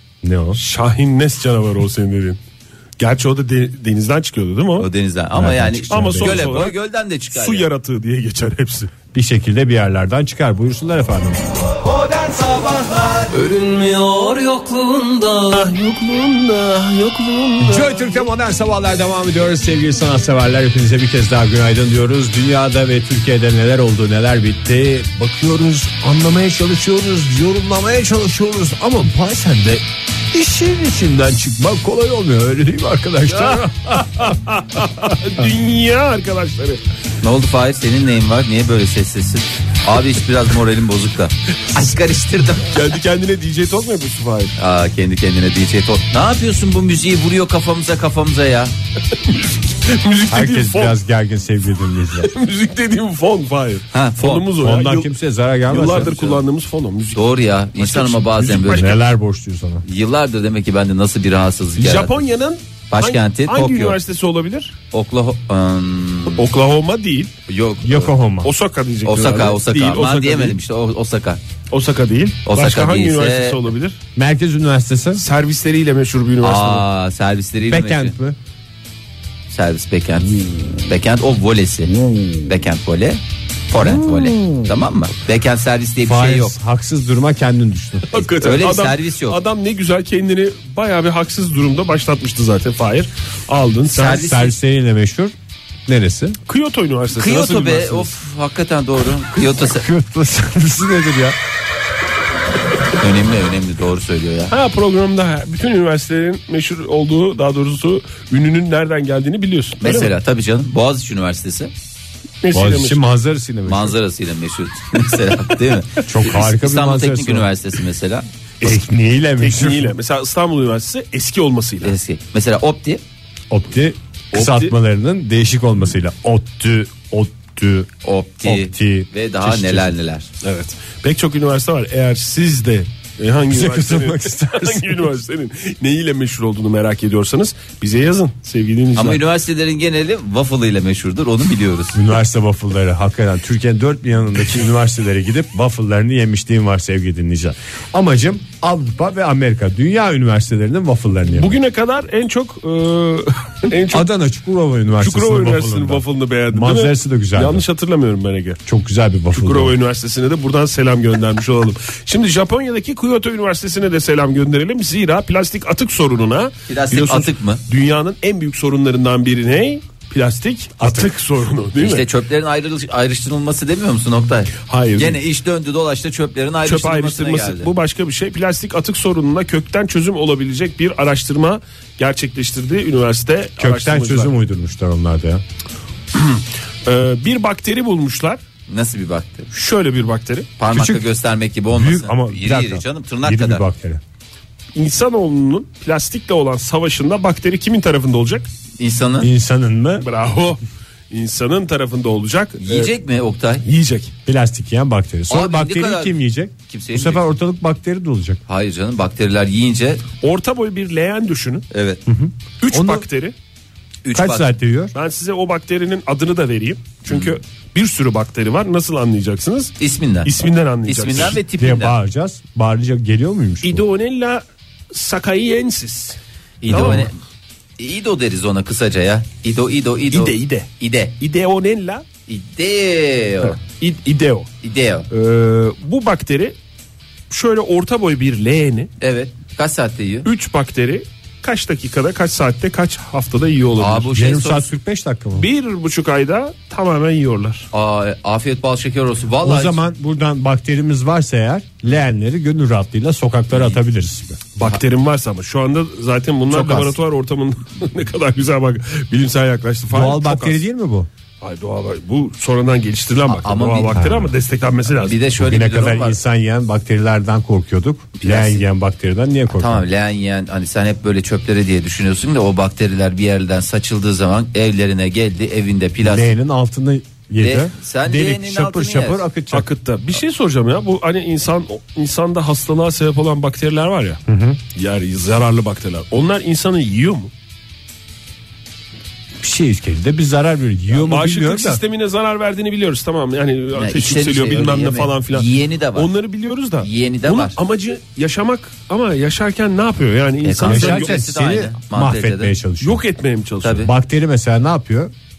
Ne o? Şahin Nes canavarı o senin dediğin. Gerçi o da de- denizden çıkıyordu değil mi o? O denizden. Ama Nereden yani çıkacak? Ama ama sonuç göle koy, olarak gölden de çıkar. Su yani. yaratığı diye geçer hepsi. Bir şekilde bir yerlerden çıkar. Buyursunlar efendim. Görünmüyor yokluğunda Yokluğunda yokluğunda. Joy Türk'te modern sabahlar devam ediyoruz sevgili sanatseverler hepinize bir kez daha günaydın diyoruz dünyada ve Türkiye'de neler oldu neler bitti bakıyoruz anlamaya çalışıyoruz yorumlamaya çalışıyoruz ama bazen de işin içinden çıkmak kolay olmuyor öyle değil mi arkadaşlar Dünya arkadaşları. Ne oldu Fahir senin neyin var? Niye böyle sessizsin? Abi hiç biraz moralim bozuk da. Aşk karıştırdım. Kendi kendine DJ talk mu yapıyorsun Fahir? Aa, kendi kendine DJ Top. Ne yapıyorsun bu müziği vuruyor kafamıza kafamıza ya. Müzik dediğim herkes fon. biraz gergin sevgili dinleyiciler Müzik dediğim fon Fahir. Ha, fon. Fonumuz o. ya. ondan Yıl- kimseye zarar gelmez Yıllardır kullandığımız fon o müzik. Doğru ya. İnsan ama bazen böyle. neler borçluyor sana Yıllardır demek ki bende nasıl bir rahatsızlık yarattı. Japonya'nın Başkenti hangi, hangi Tokyo. üniversitesi olabilir? Oklahoma... Im, Oklahoma değil. yok. Yokohama Osaka diyecektim. Osaka, herhalde. Osaka. Değil, Aman diyemedim işte o- Osaka. Değil. Osaka değil. Osaka Başka hangi değilse- üniversitesi olabilir? Merkez Üniversitesi Servisleriyle meşhur bir üniversite. bu. Aa servisleriyle Backend meşhur. mi? Servis backend. Backend o volesi. Backend vole. Forend vole. Tamam mı? Backend servis diye bir şey Faiz, yok. haksız duruma kendin düştün Hakikaten E, Öyle bir servis yok. Adam ne güzel kendini bayağı bir haksız durumda başlatmıştı zaten Fahir. Aldın sen. Servis- Servisleriyle meşhur neresi? Kyoto Üniversitesi. nasıl Kyoto bir be üniversite? of hakikaten doğru. Kyoto se- Kötü servisi nedir ya? önemli önemli doğru söylüyor ya. Ha programda bütün üniversitelerin meşhur olduğu daha doğrusu ününün nereden geldiğini biliyorsun. öyle mi? Mesela tabii canım Boğaziçi Üniversitesi Mesela Boğaziçi manzarasıyla meşhur. manzarasıyla meşhur mesela değil mi? Çok harika bir İstanbul manzarası Teknik var. Üniversitesi mesela Tekniğiyle meşhur. tekniğiyle. Mesela İstanbul Üniversitesi eski olmasıyla. eski. Mesela Opti Opti kısaltmalarının değişik olmasıyla. Opti, opti, Opti, Opti. ve daha Çeşit neler neler. Evet. Pek çok üniversite var. Eğer siz de e, hangi Bize üniversitenin, katılmak isterseniz. hangi üniversitenin neyiyle meşhur olduğunu merak ediyorsanız bize yazın sevgili dinleyiciler. Ama üniversitelerin geneli waffle ile meşhurdur onu biliyoruz. Üniversite waffle'ları hakikaten Türkiye'nin dört bir yanındaki üniversitelere gidip waffle'larını yemişliğim var sevgili dinleyiciler. Amacım Avrupa ve Amerika dünya üniversitelerinin waffle'larını yemek. Bugüne kadar en çok e, en çok Adana Çukurova Üniversitesi'nin Çukurova Üniversitesi'nin waffle'ından. waffle'ını beğendin değil mi? Manzarası da güzeldi. Yanlış hatırlamıyorum ben Ege. Çok güzel bir waffle. Kurova Üniversitesi'ne de buradan selam göndermiş olalım. Şimdi Japonya'daki Kyoto Üniversitesi'ne de selam gönderelim. Zira plastik atık sorununa. Plastik biliyorsunuz atık mı? Dünyanın en büyük sorunlarından biri ne? Plastik atık, sorunu değil İşte mi? çöplerin ayrıl- ayrıştırılması demiyor musun Oktay? Hayır. Gene iş döndü dolaştı çöplerin Çöp ayrıştırılmasına ayrıştırması geldi. bu başka bir şey. Plastik atık sorununa kökten çözüm olabilecek bir araştırma gerçekleştirdi üniversite. Kökten araştırmacılar. çözüm uydurmuşlar onlar da ya. Ee, bir bakteri bulmuşlar. Nasıl bir bakteri? Şöyle bir bakteri. Parmakla Küçük, göstermek gibi olmasın. Büyük ama bir iri dakika. iri canım tırnak Yeni bir kadar. bakteri. İnsanoğlunun plastikle olan savaşında bakteri kimin tarafında olacak? İnsanı İnsanın mı? Bravo. İnsanın tarafında olacak. yiyecek mi Oktay? Ee, yiyecek. Plastik yiyen bakteri. Sonra Abi ne bakteriyi kadar- kim yiyecek? Kimse Bu yemeyecek. sefer ortalık bakteri dolacak. Hayır canım bakteriler yiyince Ee, Orta boy bir leğen düşünün. evet. 3 Onu- bakteri. Üç Kaç bak- saatte yiyor? Ben size o bakterinin adını da vereyim. Çünkü Hmm. bir sürü bakteri var. Nasıl anlayacaksınız? İsminden. İsminden anlayacaksınız. İsminden ve diye tipinden. bağıracağız. Bağıracak geliyor muymuş? bu? Ideonella sakaiensis. İdo Tamam ne- mı? İdo deriz ona kısaca ya. İdo İdo İdo. İde, ide. İde. Ideonella İdeo. id, ideo. İdeo. Ee, bu bakteri şöyle orta boy bir leğeni Evet. Kaç saatte yiyor? 3 bakteri kaç dakikada, kaç saatte, kaç haftada yiyor Aa olabilir. bu şey Yarım saat sos. 45 dakika mı? Bir buçuk ayda tamamen yiyorlar. Aa, afiyet bal şeker olsun. Vallahi o zaman buradan bakterimiz varsa eğer leğenleri gönül rahatlığıyla sokaklara atabiliriz. Bakterim varsa ama şu anda zaten bunlar Çok az. laboratuvar ortamında ne kadar güzel bak bilimsel yaklaştı. Fahir, Doğal çok bakteri az. değil mi bu? Ay doğal bak- bu sonradan geliştirilen bakteri. ama doğal bir- bakteri ama desteklenmesi lazım. bir de şöyle Bugüne bir durum kadar var. insan yiyen bakterilerden korkuyorduk. Leğen yiyen bakteriden niye korkuyoruz? Tamam leğen yiyen hani sen hep böyle çöplere diye düşünüyorsun da o bakteriler bir yerden saçıldığı zaman evlerine geldi evinde plastik. Leğenin altını yedi. Le- sen leğenin Delik şapır altını şapır yersin. akıtacak. Akıtta bir şey soracağım ya bu hani insan insanda hastalığa sebep olan bakteriler var ya. Yani zararlı bakteriler. Onlar insanı yiyor mu? bir şey ülkeli de bir zarar veriyor. Yiyor mu bilmiyorum Bağışıklık da. sistemine zarar verdiğini biliyoruz tamam yani ateş içten yükseliyor içe bilmem öyle ne yeme- falan filan. şey Yiyeni de var. Onları biliyoruz da. Yiyeni de Bunun var. E, amacı yaşamak ama yaşarken ne yapıyor yani insan kanser yok, Yaşarken hücresi de seni aynı. Maddede de. mahvetmeye çalışıyor. yok etmeye mi çalışıyor? Tabii. Bakteri mesela ne yapıyor?